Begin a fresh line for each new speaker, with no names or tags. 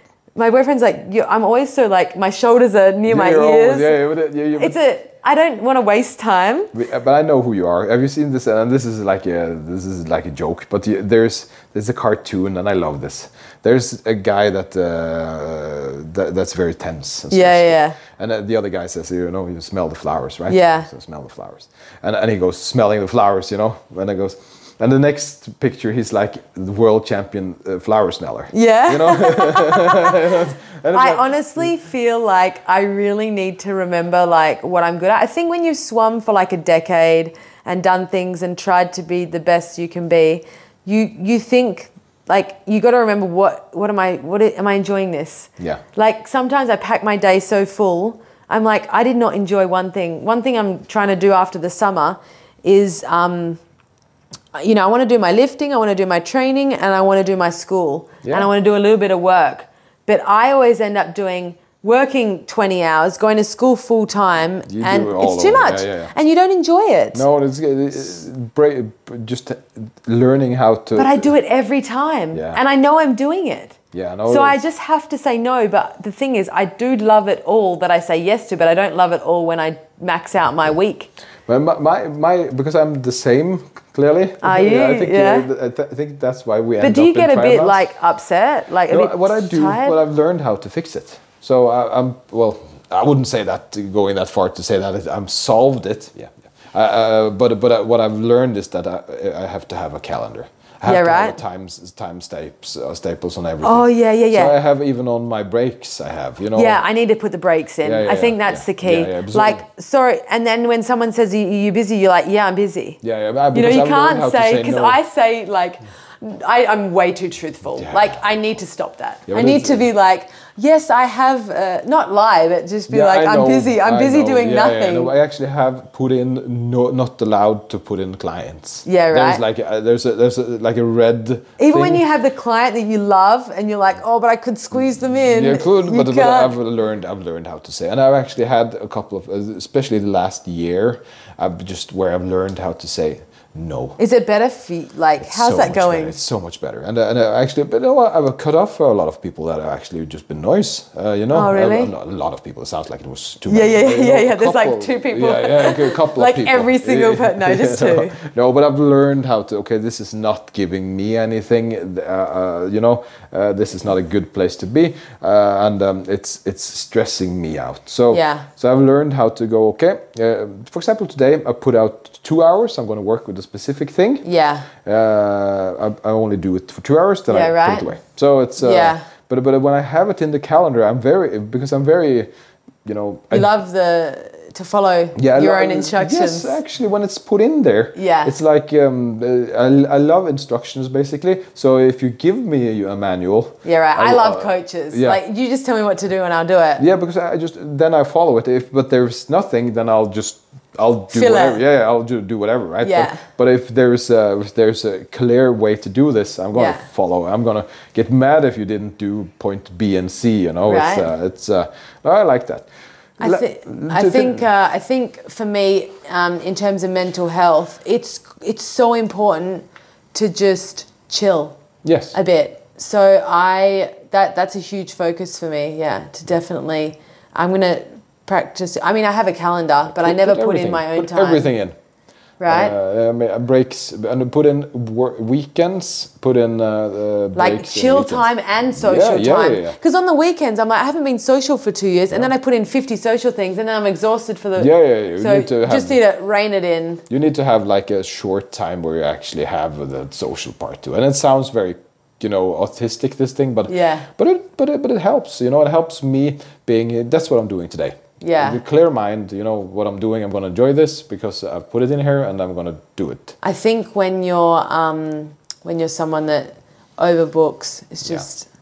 my boyfriend's like, you, I'm always so like, my shoulders are near my
You're
ears.
always- yeah, yeah, but, yeah, yeah,
It's
but-
a, I don't want to waste time.
We- uh, but I know who you are. Have you seen this? And this is like a this is like a joke. But you, there's there's a cartoon, and I love this. There's a guy that uh, that that's very tense. and
Yeah,
stressful.
yeah.
And uh, the other guy says, you know, you smell the flowers, right?
Yeah.
So smell the flowers, and and he goes smelling the flowers, you know. And it goes, and the next picture, he's like the world champion uh, flower smeller.
Yeah.
You know.
I honestly feel like I really need to remember like what I'm good at. I think when you've swum for like a decade and done things and tried to be the best you can be, you you think like you got to remember what what am I what i- am I enjoying this?
Yeah.
Like sometimes I pack my day so full. I'm like I did not enjoy one thing. One thing I'm trying to do after the summer is um you know, I want to do my lifting, I want to do my training, and I want to do my school.
Yeah.
And I want to do a little bit of work. But I always end up doing working 20 hours, going to school full time,
You
and
do it all
it's too
over.
much.
Yeah, yeah, yeah.
And you don't enjoy it.
no, it's, it's uh, bra- just learning how to.
But I do it every time.
Yeah.
And I know I'm doing it.
Yeah, no,
so I
it's-
just have to say no. But the thing is, I do love it all that I say yes to, but I don't love it all when I max out my week.
Well, my, my, my because I'm the same clearly.
Are you?
I think,
Yeah.
th- I, th- I think that's why we.
But
end
do you
up in
get a bit
triathlons.
like upset? Like
No,
a bit
what I do?
tired?
Well, I've learned how to fix it. So I, I'm well. I wouldn't say that going that far to say that it- I'm solved it. Yeah. yeah. Uh, uh, but but uh, what I've learned is that I, I have to have a calendar. I have
Yeah,
to
right.
Have a times time staples, uh, staples on everything.
Oh, yeah, yeah, yeah.
So I have even on my breaks. I have you know.
Yeah, I need to put the brakes in.
Oh. Yeah, yeah,
I think
yeah,
that's
yeah.
the key.
Yeah, yeah, absolutely.
like, sorry, and then when someone says, "Are you busy?" You're like, "Yeah, I'm busy."
Yeah, yeah, but-
you know,
because
you
I've learned how
can't
to
say
say
because
no.
I say like, I, I'm way too truthful.
Yeah.
Like, I need to stop that.
Yeah,
I
but
need
it's-
to be like, "Yes, I have," uh, not lie, but just be
Yeah,
like,
I
"I'm
know,
busy. I'm
I
busy
know.
doing
Yeah,
nothing."
Yeah, no, I actually have put in no, not allowed to put in clients.
Yeah,
There's
right.
like a, there's a, there's a, like a red.
Even
thing.
when you have the client that you love and you're like, "Oh, but I could squeeze them in."
yeah, cool,
you
but, but
can't.
I've learned I've learned how to say, and I've actually had a couple of, especially the last year, I've just where I've learned how to say no.
Is it better for you? like? how's
so
that
much better.
going?
It's so much better. And, uh, and uh, actually, but you know what? I've cut off for a lot of people that have actually just been noise. Uh, you know,
Oh, really?
a, a lot of people. It sounds like it was too.
Yeah,
many,
yeah,
but, you
yeah,
know,
yeah,
a
there's like
couple-
two people.
Yeah, yeah, okay, a couple
Like
of people.
every single per- no, just two.
No, but I've learned how to. Okay, this is not giving me anything. Uh, uh, you know, uh, this is not a good place to be, uh, and um, it's it's stressing me out. So
Yeah.
so I've learned how to go. Okay, uh, for example, today I put out two hours. I'm going to work with a specific thing
yeah.
uh, I, I only do it for two hours, then I
Yeah, right.
put it away. So it's uh,
Yeah.
But but when I have it in the calendar, I'm very because I'm very, you know, I,
You love the to follow
I
your
lo-
own
Yes,
instructions.
actually, when it's put in there,
Yeah.
it's like um, uh, I, I love instructions basically. So if you give me a, a manual,
yeah, right. I, love
uh,
coaches.
yeah.
Like you just tell me what to do and I'll do it.
Yeah, because I just then I follow it. If but there's nothing, then I'll just I'll do
Fill
whatever.
it.
Yeah, I'll do, do whatever, right?
Yeah.
But, but if there's a, if there's a clear way to do this, I'm gonna
Yeah.
follow. I'm gonna get mad if you didn't do point B and C. You know,
Right.
it's uh, it's uh, no, I like that.
I,
Le-
thi-
to
I
fin-
think uh, I think for me, um, in terms of mental health, it's it's so important to just chill
yes.
a bit. So I that that's a huge focus for me. Yeah, to definitely, I'm gonna practice. I mean, I have a calendar, but I never put, in
everything-
my own
put
time.
Everything in.
right?
Uh, I mean, breaks and put in wor- weekends. Put in uh, uh,
like
breaks and
chill
weekends.
time and social
Yeah, yeah,
time.
yeah, yeah.
Because on the weekends, I'm like, I haven't been social for two years, and then I put in 50 social things, and then I'm exhausted for the.
Yeah, yeah, yeah, you
So
need to have-
just need to rein it in.
you need to have like a short time where you actually have the social part too and it sounds very you know autistic this thing but
Yeah.
but it but it, but it helps you know it helps me being that's what i'm doing today
Yeah.
With a clear mind you know what i'm doing i'm going to enjoy this because i've put it in here and i'm going to do it
I think when you're um, when you're someone that overbooks, it's
Yeah.
just